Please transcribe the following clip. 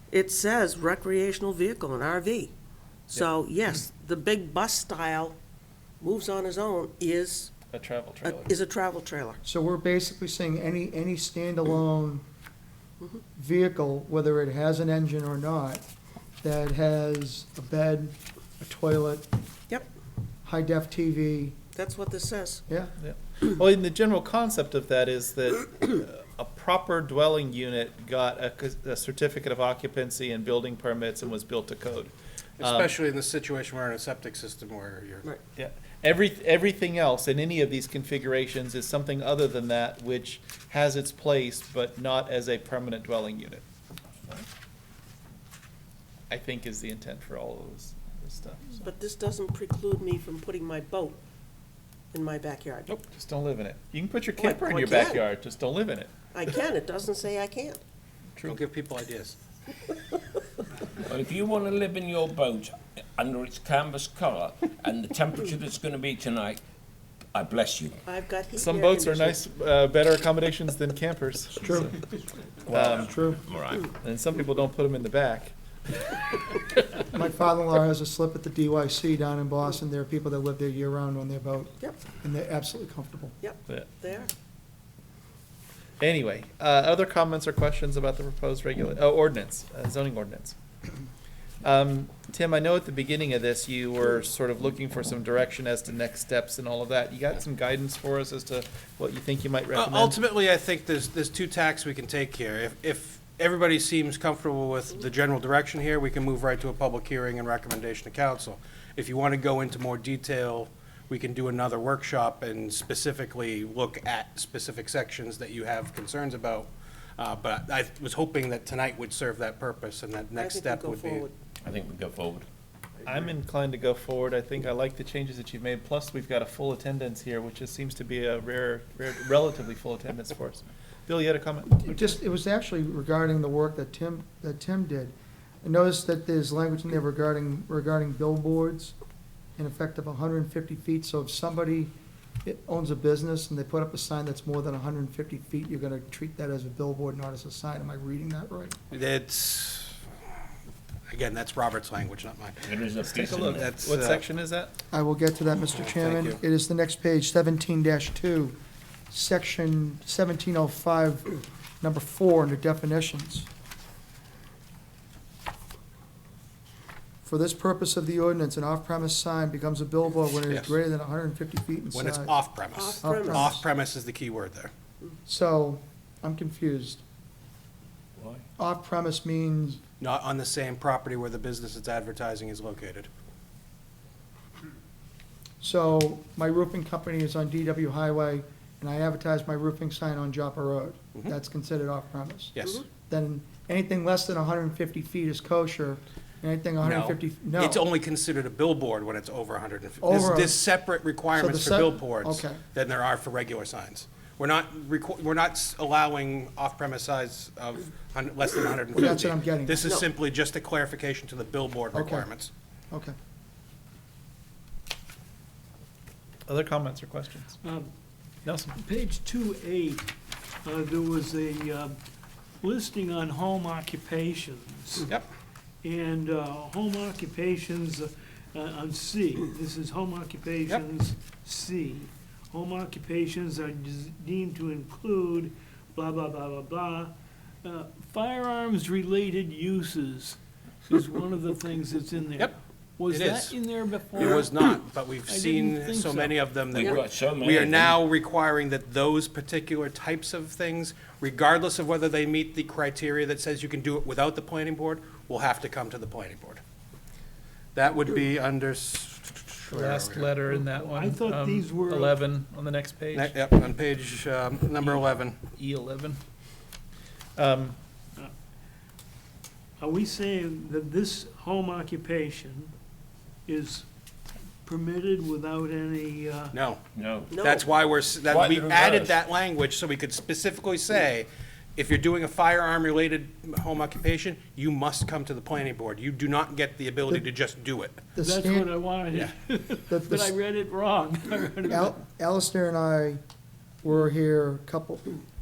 It says recreational vehicle and RV. So, yes, the big bus style moves on his own is, A travel a- trailer. is a travel trailer. So we're basically saying any, any standalone vehicle, whether it has an engine or not, that has a bed, a toilet. Yep. High def TV, That's what this says. yeah, Well, and the general concept of that is that uh, a proper dwelling unit got a, c- a certificate of occupancy and building permits and was built to code. Um, Especially in this situation where in a septic system where Right. you're, Yeah, every, everything else in any of these configurations is something other than that which has its place, but not as a permanent dwelling unit. I think is the intent for all of this, this stuff, so, But this doesn't preclude me from putting my boat in my backyard. nope, just don't live in it. You can put your Well, I- camper in well, I your can. backyard, just don't live in it. I can, it doesn't say I can't. don't True. give people ideas. But if you want to live in your boat under its canvas colour and the temperature that's going to be tonight, I bless you. I've got heat. Some air boats are conditioning. nice, uh, better accommodations than campers. It's true. Um, True. All right. and some people don't put them in the back. My father-in-law has a slip at the DYC down in Boston. There are people that live there year-round on their boat, Yep, and they're absolutely comfortable. But they are. anyway, uh, other comments or questions about the proposed regula, uh, ordinance, uh, zoning ordinance? Um, Tim, I know at the beginning of this, you were sort of looking for some direction as to next steps and all of that. You got some guidance for us as to what you think you might Uh, recommend? Ultimately, I think there's, there's two tacks we can take here. If, if everybody seems comfortable with the general direction here, we can move right to a public hearing and recommendation to council. If you want to go into more detail, we can do another workshop and specifically look at specific sections that you have concerns about. Uh, But I was hoping that tonight would serve that purpose and that I next think we step go would be. forward. I think we go forward. I'm inclined to go forward. I think I like the changes that you've made. Plus, we've got a full attendance here, which just seems to be a rare, rare, relatively full attendance for us. Bill, you had a comment? It just, it was actually regarding the work that Tim, that Tim did. I noticed that there's language in there regarding, regarding billboards, in effect of hundred and fifty feet, so if somebody i- owns a business and they put up a sign that's more than hundred and fifty feet, you're gonna treat that as a billboard, not as a sign, am I reading that right? That's, again, that's Robert's language, not mine. It is a Take piece a in look. there. That's, What uh, section is that? I will get to that, Mr. Thank Chairman. you. It is the next page, seventeen two, section seventeen oh five, number four, under definitions. For this purpose of the ordinance, an off-premise sign becomes a billboard when it is Yes. greater than hundred and fifty feet in size. When it's off premise. Off-premise. Off premise is the key word there. So, I'm confused. Why? Off-premise means, Not on the same property where the business it's advertising is located. so my roofing company is on DW Highway, and I advertise my roofing sign on Joppa Road. Mhm. That's considered off-premise. Yes. Mm-hmm. then anything less than hundred and fifty feet is kosher, and anything hundred and fifty, no. It's only considered a billboard when it's over 150. There's, Over- there's separate requirements for sep- billboards okay. than there are for regular signs. We're not, requ- we're not s- allowing off-premise size of hun- less than 150. That's what I'm getting This at. is No. simply just a clarification to the billboard Okay. requirements. Okay, Other comments or questions? Um, Nelson? Page two A, uh, there was a, uh, listing on home occupations. Yep. And, uh, home occupations, uh, on C, this is home occupations, C. Home occupations are des- deemed to include blah, blah, blah, blah, blah. Uh, firearms-related uses is one of the things that's in there. Yep, Was it that is. in there before? It was not, but we've I didn't seen think so so. many of them that We've we're- got so many We of are them. now requiring that those particular types of things, regardless of whether they meet the criteria that says you can do it without the planning board, will have to come to the planning board. That would be under. s- where are Last we? letter in that one. I thought um, these were- Eleven on the next page, Ne- Yep, on page, um, number eleven. E eleven. Um, Are we saying that this home occupation is permitted without any, uh, No, No. No. that's why we're, s- that, Why we did it added rise? that language so we could specifically say, if you're doing a firearm-related home occupation, you must come to the planning board. You do not get the ability to just do it. the that's what I stand, wanted, the, but I the, read it wrong. I read it wrong. Al- Alistair and I were here a couple,